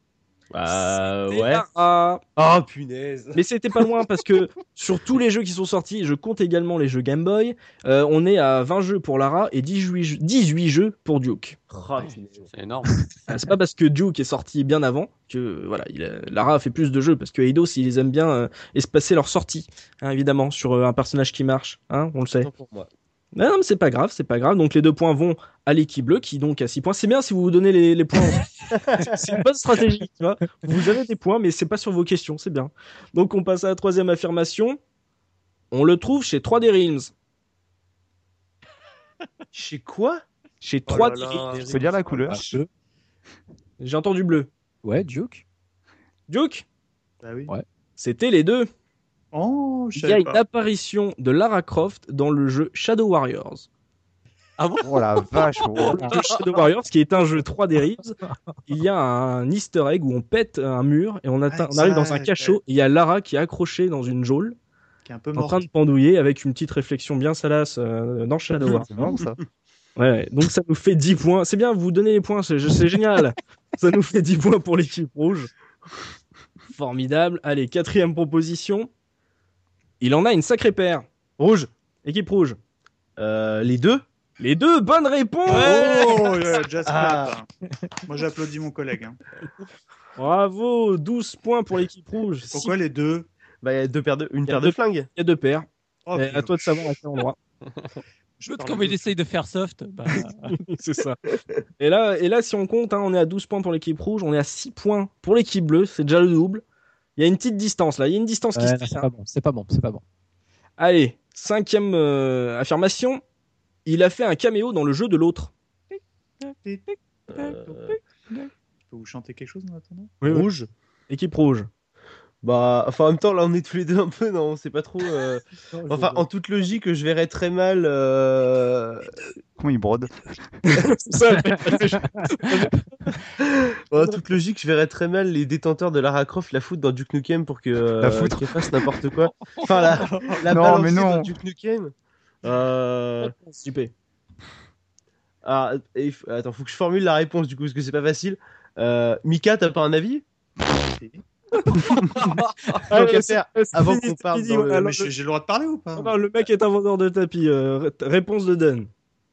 Bah c'était ouais. un A. Oh punaise. Mais c'était pas loin parce que sur tous les jeux qui sont sortis, je compte également les jeux Game Boy, euh, on est à 20 jeux pour Lara et 18 jeux, 18 jeux pour Duke. Oh, punaise. C'est énorme. Ah, C'est pas parce que Duke est sorti bien avant que euh, voilà, il a- Lara a fait plus de jeux parce que Eidos ils aiment bien euh, espacer leurs sorties, hein, évidemment sur euh, un personnage qui marche, hein, on le sait. Autant pour moi. Non, non, mais c'est pas grave, c'est pas grave. Donc les deux points vont à l'équipe bleue qui donc a 6 points. C'est bien si vous vous donnez les, les points. c'est une bonne stratégie, tu vois. Vous avez des points, mais c'est pas sur vos questions, c'est bien. Donc on passe à la troisième affirmation. On le trouve chez 3D Realms. Chez quoi Chez Oh 3D là Ah, là. Realms. Je peux dire la couleur jeu. J'ai entendu bleu. Ouais, Duke. Duke, Bah oui. c'était les deux. Oh, je Il y a savais une pas. apparition de Lara Croft dans le jeu Shadow Warriors. Oh la vache oh. Le jeu Shadow Warriors, qui est un jeu 3D Reeves, il y a un easter egg où on pète un mur et on, atteint, on arrive dans un cachot et il y a Lara qui est accrochée dans une geôle Qui est un peu en morte. train de pendouiller avec une petite réflexion bien salace euh, dans Shadow Warriors. C'est marrant ça. Ouais, ouais. donc ça nous fait 10 points. C'est bien, vous donnez les points, c'est c'est génial. ça nous fait 10 points pour l'équipe rouge. Formidable. Allez, quatrième proposition. Il en a une sacrée paire. Rouge. Équipe rouge. Euh, Les deux Les deux bonnes réponses Oh, yeah, just Ah. Ah. clap. hein. Moi, j'applaudis mon collègue. hein. Bravo 12 points pour l'équipe rouge. Six Pourquoi les deux Bah, y a deux paires de... une Y a paire deux- de flingues. Il y a deux paires. Oh, Et Eh, à putain, toi de savoir à quel endroit. je L'autre, parle comme il de- essaye de faire soft, bah, c'est ça. Et là, et là, si on compte, hein, on est à 12 points pour l'équipe rouge, on est à 6 points pour l'équipe bleue, c'est déjà le double. Il y a une petite distance là, il y a une distance qui Ouais, se non, fait. c'est pas bon, c'est pas bon, c'est pas bon. Allez, cinquième euh, affirmation. Il a fait un caméo dans le jeu de l'autre. Euh, Je peux vous chanter quelque chose en attendant Rouge Équipe rouge. Bah, enfin, en même temps, là, on est tous les deux un peu, non, c'est pas trop. euh, Enfin, en toute logique, je verrais très mal. euh, Comment il brode C'est ça, le fait. En toute logique, je verrais très mal les détenteurs de Lara Croft la foutre dans Duke Nukem pour que. euh, La foutre. qu'elle fasse n'importe quoi. Enfin, la, la Non, balancer mais non. dans Duke Nukem. Euh, Stupé. ah, et f- attends, faut que je formule la réponse du coup, parce que c'est pas facile. Euh, Mika, t'as pas un avis qu'à Ah, mais faire, c'est- c'est avant fini, qu'on c'est parle fini, dans on le- a Euh, le- mais j'ai j'ai le droit de parler ou pas Oh Non, le mec est un vendeur de tapis. euh, ré- réponse de Dan.